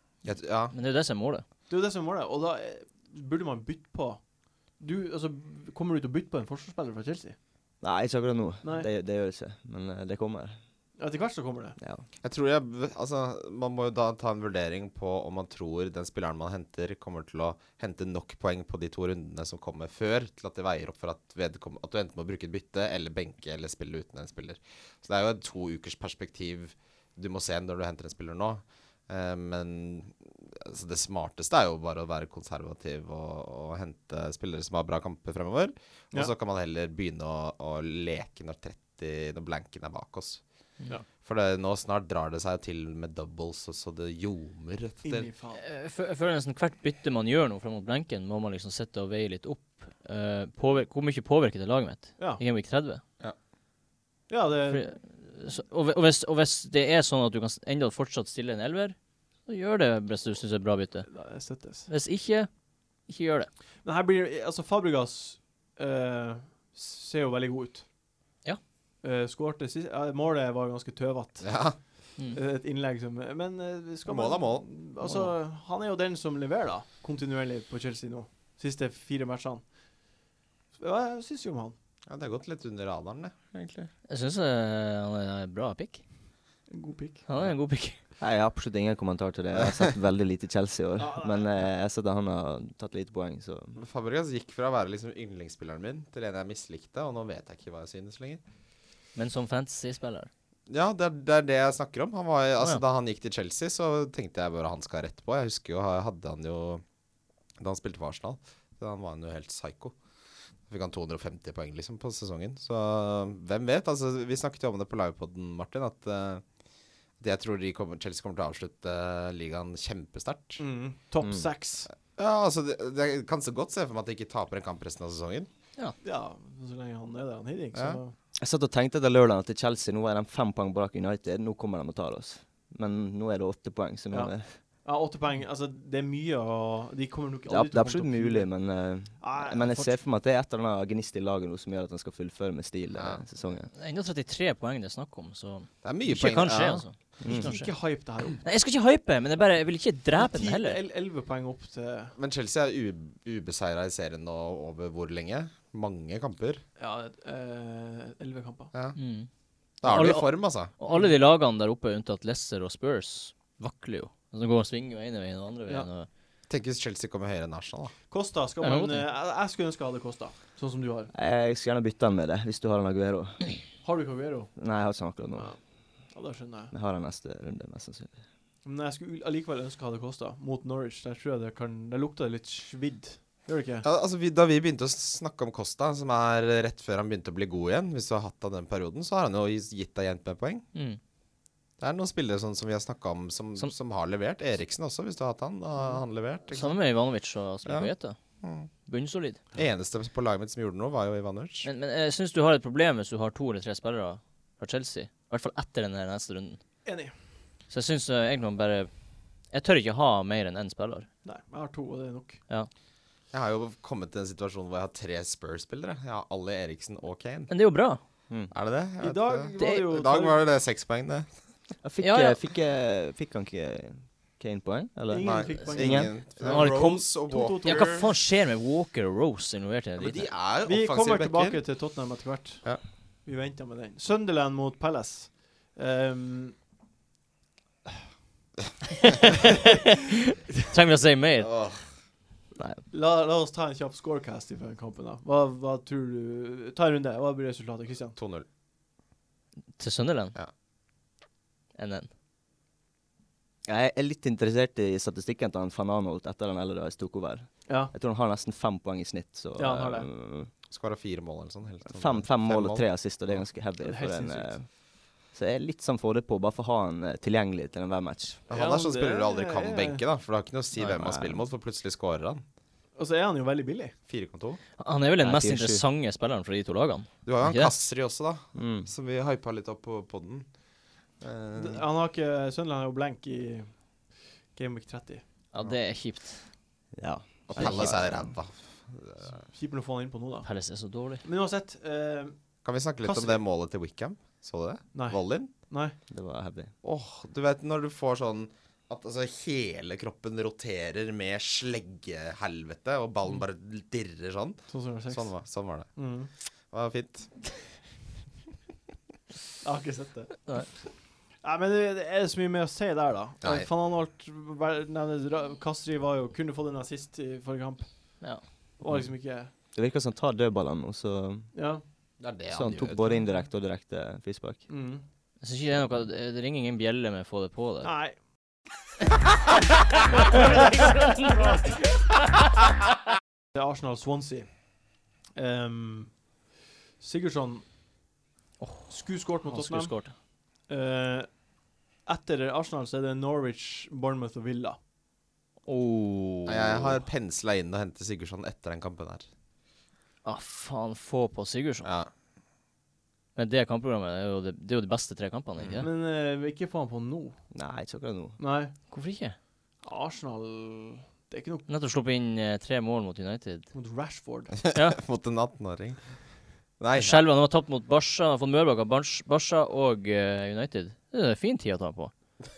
Jeg t- Ja. Men det er jo det som er målet. Det er jo det som er målet, og da eh, burde man bytte på du, altså, Kommer du til å bytte på en forsvarsspiller fra Chelsea? Nei, ikke akkurat nå. Nei. Det, det gjør jeg ikke. Men eh, det kommer. Etter hvert så kommer det. Ja. Jeg tror jeg Altså, man må jo da ta en vurdering på om man tror den spilleren man henter, kommer til å hente nok poeng på de to rundene som kommer før, til at det veier opp for at, vedkom, at du enten må bruke et bytte, eller benke, eller spille uten en spiller. Så det er jo et to ukers perspektiv du må se når du henter en spiller nå. Eh, men altså, det smarteste er jo bare å være konservativ og, og hente spillere som har bra kamper fremover. Og Ja. så kan man heller begynne å, å leke når 30, når blanken er bak oss. Ja. For det, nå snart drar det seg til med doubles, og så det ljomer etter. Inn i faen. Jeg Eh, fø- jeg føler nesten hvert bytte man gjør nå fram mot blenken, må man liksom sitte og veie litt opp. Eh, påvirk, hvor mye påvirker det laget mitt Ja. Eh. i Gameweek 30? ja, det Fordi, så, og, hvi- og, hvis, og hvis det er sånn at du kan s- enda fortsatt stille en elver, så gjør det hvis du syns det er et bra bytte. det støttes. Hvis ikke, ikke gjør det. Men her blir Altså, Fabregas eh, ser jo veldig god ut. Ja. Eh, skårte sist ja, Målet var ganske tøvete. Ja. Mm. Eh, Et innlegg som Men eh, skal Mål er mål. Altså, han er jo den som leverer, da. Kontinuerlig på Chelsea nå. Siste fire matchene. Hva syns du om han? ja, det har gått litt under radaren, det, egentlig. Jeg syns han er en bra pick. En god pikk. Han er en god pick. Nei, Jeg har absolutt ingen kommentar til det. Jeg har sett veldig lite Chelsea i år. Ja, nei. Men eh, jeg har sett at han har tatt lite poeng, så Fabregas gikk fra å være liksom yndlingsspilleren min til en jeg mislikte, og nå vet jeg ikke hva jeg synes lenger. Men som fantasy-spiller Ja, det er, det er det jeg snakker om. Han var, altså, ja. Da han gikk til Chelsea, så tenkte jeg bare han skal rett på. Jeg husker jo, ha- hadde han jo Da han spilte for Arsenal, da han var han jo helt psycho. Fikk han 250 poeng liksom på sesongen. Så hvem vet? altså Vi snakket jo om det på livepoden, Martin, at eh, at jeg tror de kommer, Chelsea kommer til å avslutte eh, ligaen kjempesterkt. Topp Mm. seks. Ja, altså, det, det jeg kan så godt se for meg at de ikke taper en kamp resten av sesongen. Ja, så lenge han er der han Hiddink, så Ja. Jeg satt og tenkte etter lørdagen til Chelsea nå er de fem poeng bak United. Nå kommer de og tar oss. Men nå er det åtte poeng, så nå Ja. er ja, åtte poeng. Altså, det er mye å De kommer nok det, aldri det er til å absolutt komme topp mulig, fire. men, eh, Nei, men jeg fortsatt- ser for meg at det er et eller annet gnist i laget nå som gjør at han skal fullføre med stil Ja. denne sesongen. Det er ennå 33 poeng det er snakk om, så Det er mye Ikke poeng. kan skje, ja. altså. Mm. Ikke kan skje. Ikke hype det her opp. Nei, jeg skal ikke hype, men jeg, bare, jeg vil ikke drepe Ti- den heller. el- Elleve poeng opp til Ja, Men Chelsea er u- ubeseira i serien nå over hvor lenge? Mange kamper. eh, elleve kamper. Ja. Mm. Da er du Alle- i form, altså. Og alle de lagene der oppe, unntatt Leicester og Spurs, vakler jo. Altså, De går og svinger jo ene veien og andre Ja. veien. Og Tenk hvis Chelsea kommer høyere enn Arsenal, da. Kosta skal Ja, man godt. eh, Jeg jeg skulle ønske jeg hadde Kosta, sånn som du har. Jeg skulle gjerne bytte han med det, hvis du har en Aguero. Har du Caguero? Nei, jeg har ikke han akkurat nå. Ja. ja, det skjønner jeg. Jeg har han neste runde, mest sannsynlig. Men jeg skulle allikevel ønske jeg hadde Kosta, mot Norwich. Der tror jeg det kan Der lukter det litt svidd. Gjør det ikke? Ja, altså, vi, da vi begynte å snakke om Costa, som er rett før han begynte å bli god igjen, hvis du har hatt av den perioden, så har han jo gitt deg jevnt med poeng. Mm. Det er noen spillere sånn som vi har snakka om, som, Som- som, har levert. Eriksen også, hvis du har hatt han. Da har han levert. ikke sant? Samme med Ivanovic og Spilkojeta. Mm. Bunnsolid. Eneste på laget mitt som gjorde noe, var jo Ivanovic. Men, men jeg syns du har et problem hvis du har to eller tre spillere fra Chelsea. I hvert fall etter den her neste runden. Enig. Så jeg syns egentlig man bare Jeg tør ikke ha mer enn én spiller. Nei, jeg har to, og det er nok. Jeg har jo kommet til en situasjon hvor jeg har tre Spurs-spillere. Jeg har alle Eriksen og Kane. Men det er jo bra. Er det det? Jeg I vet dag ikke. var det jo I dag var det det seks poeng, det. Jeg Fikk, Ja, ja. eh, Fikk, eh, fikk han ikke Kane poeng, eller? Ingen fikk poeng. Ingen. Det Har var det Rose og To, to, to. Ja, hva faen skjer med Walker og Rose involvert i Ja, det? men de dritet? er Vi offensive kommer backer. tilbake til Tottenham etter hvert. Ja. Vi venter med den. Sunderland mot Palace. Ehm, Trenger vi å si mer? Åh, la, la oss ta en kjapp scorecast fra den kampen. da. Hva, hva tror du Ta en runde. Hva blir resultatet, Christian? 2-0. Til Sunderland? Ja. Enn den. Jeg er litt interessert i statistikken til han van Arnold etter han Elderdais tok over. Ja. Jeg tror han har nesten fem poeng i snitt. Så, Ja, han har eh, Skåra fire mål eller sånn. helt sånn. Fem, fem mål og tre assist, og det er ganske heavy. Det er helt for en, sinnssykt. eh, så jeg er litt sånn fordel på, bare for å ha han eh, tilgjengelig til enhver match. Men Han er Ja, sånn spiller du aldri det kan er- benke, da. For det har ikke noe å si Nei, hvem man nei. spiller mot, for plutselig scorer han. Og så er han jo veldig billig. 4,2. Han er vel den Nei, mest 4-7. interessante spilleren fra de to lagene. Du har jo han Ikke det? Kasri også, da. Som vi hypa litt opp på poden. D- Eh, Han har ikke Sunderland er jo blank i Game Week 30. Ja, det er kjipt. Ja. og Palace er ræva. Kjipt å få han inn på nå, da. Palace er så dårlig. Men uansett eh, Kan vi snakke litt Kasri. om det målet til Wickham? Så du det? Nei. Volleyen? Nei. Det var heavy. Åh, du vet når du får sånn at altså, hele kroppen roterer med sleggehelvete, og Mm. ballen bare dirrer sånn. Sånn som det var seks. Sånn var, sånn var det. Mm. Det var fint. Jeg har ikke sett det. Nei. Nei, men det det er så mye mer å si der, da. Eh, Nei. Fan Arnold vel- nevnes Ra- Kastri var jo kunne fått en assist i forrige kamp. Ja. Var liksom ikke Det virker som han tar dødballene, og så, Ja. Det er det så han tok både indirekte og direkte frispark. Mm. Jeg syns ikke det er noe Det det ringer ingen bjelle med å få det på der. Nei. Det er Arsenal-Swansea. Ehm, Sigurdsson skulle skåret mot Han skulle Tottenham. skåret. Eh, etter Arsenal så er det Norwich, Bournemouth og Villa. Oh. Jeg har pensla inn og hentet Sigurdsson etter den kampen her. Ah, faen, få på Sigurdsson. Ja. Men det kampprogrammet er jo det, det er jo de beste tre kampene, ikke det? Men eh, ikke få han på nå. Nei, ikke akkurat nå. Nei. Hvorfor ikke? Arsenal Det er ikke noe Nettopp sluppet inn eh, tre mål mot United. mot Rashford. Ja. Mot en 18-åring. Nei. Skjelvan har tapt mot Barca, har fått Mørbakk av Bars- Barca og eh, United. Det er en fin tid å ta på.